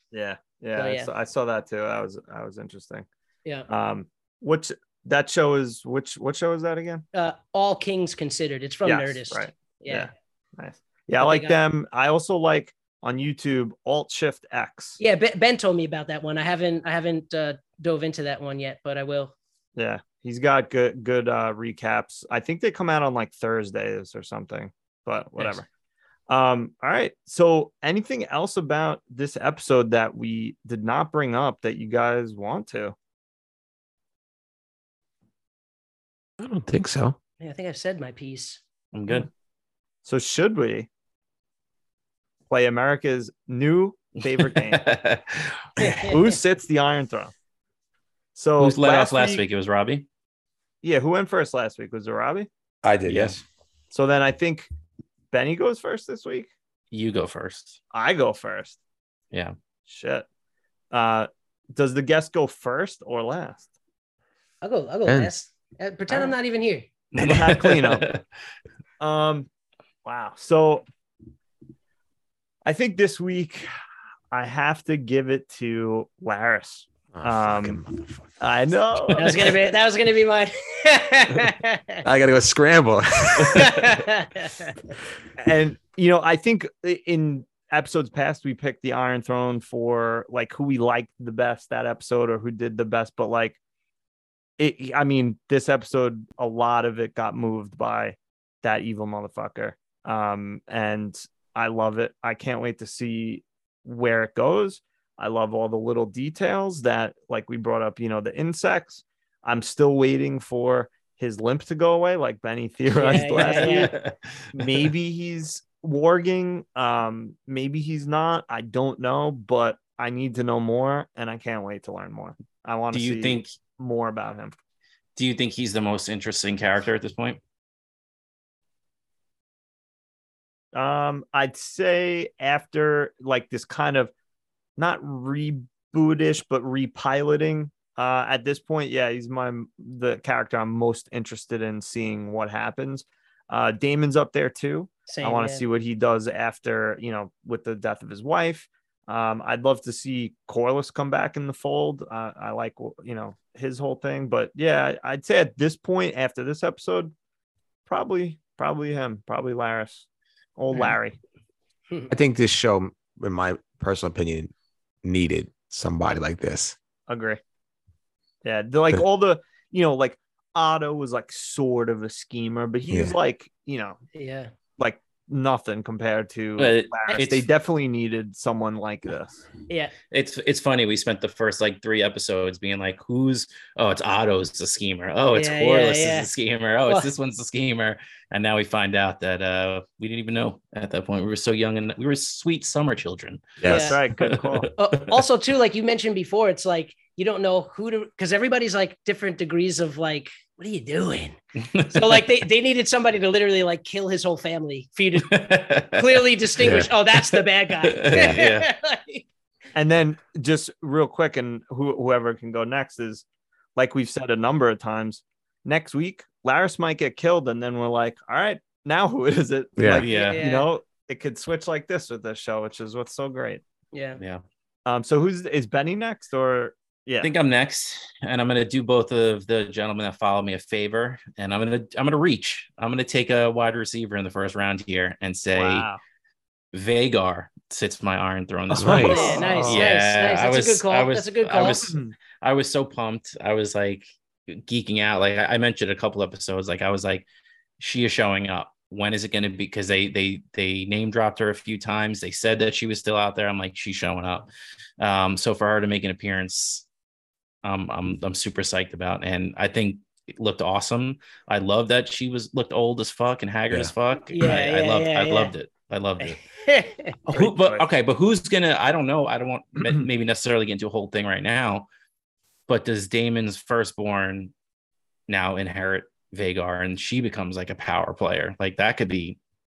Yeah, yeah, So, I saw- I, saw, that too. That was that was interesting. yeah Um, which that show is which what show is that again? uh, all kings considered it's from Yes, Nerdist right. yeah Nice. Yeah, I like got- them. I also like on YouTube Alt Shift X. yeah ben, ben told me about that one I haven't I haven't uh, dove into that one yet but I will Yeah, he's got good good uh recaps. I think they come out on like Thursdays or something, but whatever. Um, all right. So anything else about this episode that we did not bring up that you guys want to? I don't think so. Yeah, I think I've said my piece. I'm good. So should we play America's new favorite game? who sits the Iron Throne? So Who's led off last week? It was Robbie. Yeah, who went first last week? Was it Robbie? I did. Yeah. Yes. So then I think Benny goes first this week. You go first. I go first. Yeah. Shit. Uh, does the guest go first or last? I'll go. I'll go And- last. Uh, pretend I'm not even here. We'll have cleanup. Um, wow. So I think this week I have to give it to Larys. Oh, Um. I know. That was gonna be. That was gonna be mine. I gotta go scramble. and you know, I think in episodes past we picked the Iron Throne for like who we liked the best that episode or who did the best, but like it I mean, this episode, a lot of it got moved by that evil motherfucker. Um, and I love it. I can't wait to see where it goes. I love all the little details that like we brought up, you know, the insects. I'm still waiting for his limp to go away, like Benny theorized Yeah, last yeah, week yeah. maybe he's warging um maybe he's not i don't know but i need to know more and i can't wait to learn more i want do to you see think more about him do you think he's the most interesting character at this point? Um i'd say after like this kind of not rebootish but repiloting uh at this point yeah he's my the character i'm most interested in seeing what happens uh Daemon's up there too Same, I want to yeah. see what he does after, you know, with the death of his wife. Um, I'd love to see Corlys come back in the fold. Uh, I like, you know, his whole thing. But yeah, I'd say at this point, after this episode, probably, probably him, probably Larys, old Larry. Hmm. I think this show, in my personal opinion, needed somebody like this. Agree. Yeah, the, like all the, you know, like Otto was like sort of a schemer, but he was Yeah. like, you know, Yeah. like nothing compared to But Larys. They definitely needed someone like this. Yeah. It's it's funny. We spent the first like three episodes being like, "Who's? Oh, it's Otto's the schemer. Oh, it's Yeah, yeah, Corlys yeah. is the schemer. Oh, Well- it's this one's the schemer." And now we find out that uh we didn't even know at that point. We were so young and we were sweet summer children. Yes. That's right. Good call. Uh, also, too, like you mentioned before, it's like you don't know who to because everybody's like different degrees of like, what are you doing? So like they, they needed somebody to literally like kill his whole family for you to clearly distinguish. Oh, that's the bad guy. Yeah, Like, And then just real quick, and who, whoever can go next is like we've said a number of times. Next week, Larys might get killed, and then we're like, all right, now who is it? Yeah. Like, yeah, Yeah. you know, it could switch like this with this show, which is what's so great. yeah. yeah. Um, so who's is Benny next or yeah? I think I'm next, and I'm gonna do both of the gentlemen that follow me a favor, and I'm gonna I'm gonna reach. I'm gonna take a wide receiver in the first round here and say wow. Vhagar sits my Iron Throne this Nice. week. Yeah, nice, Oh. nice, Yeah, nice. I That's was- a good call. I was- That's a good I call. was- I was so pumped. I was like geeking out. Like I I mentioned a couple episodes. Like I was like, she is showing up. When is it going to be? Because they they they name dropped her a few times. They said that she was still out there. I'm like, she's showing up. Um, so for her to make an appearance, um, I'm I'm super psyched about. And I think it looked awesome. I love that she was looked old as fuck and haggard Yeah. as fuck. Yeah, I, I loved yeah, I yeah. loved it. I loved it. Who, but okay, but who's gonna? I don't know. I don't want maybe necessarily get into a whole thing right now. But does Daemon's firstborn now inherit Vhagar, and she becomes like a power player? Like that could be,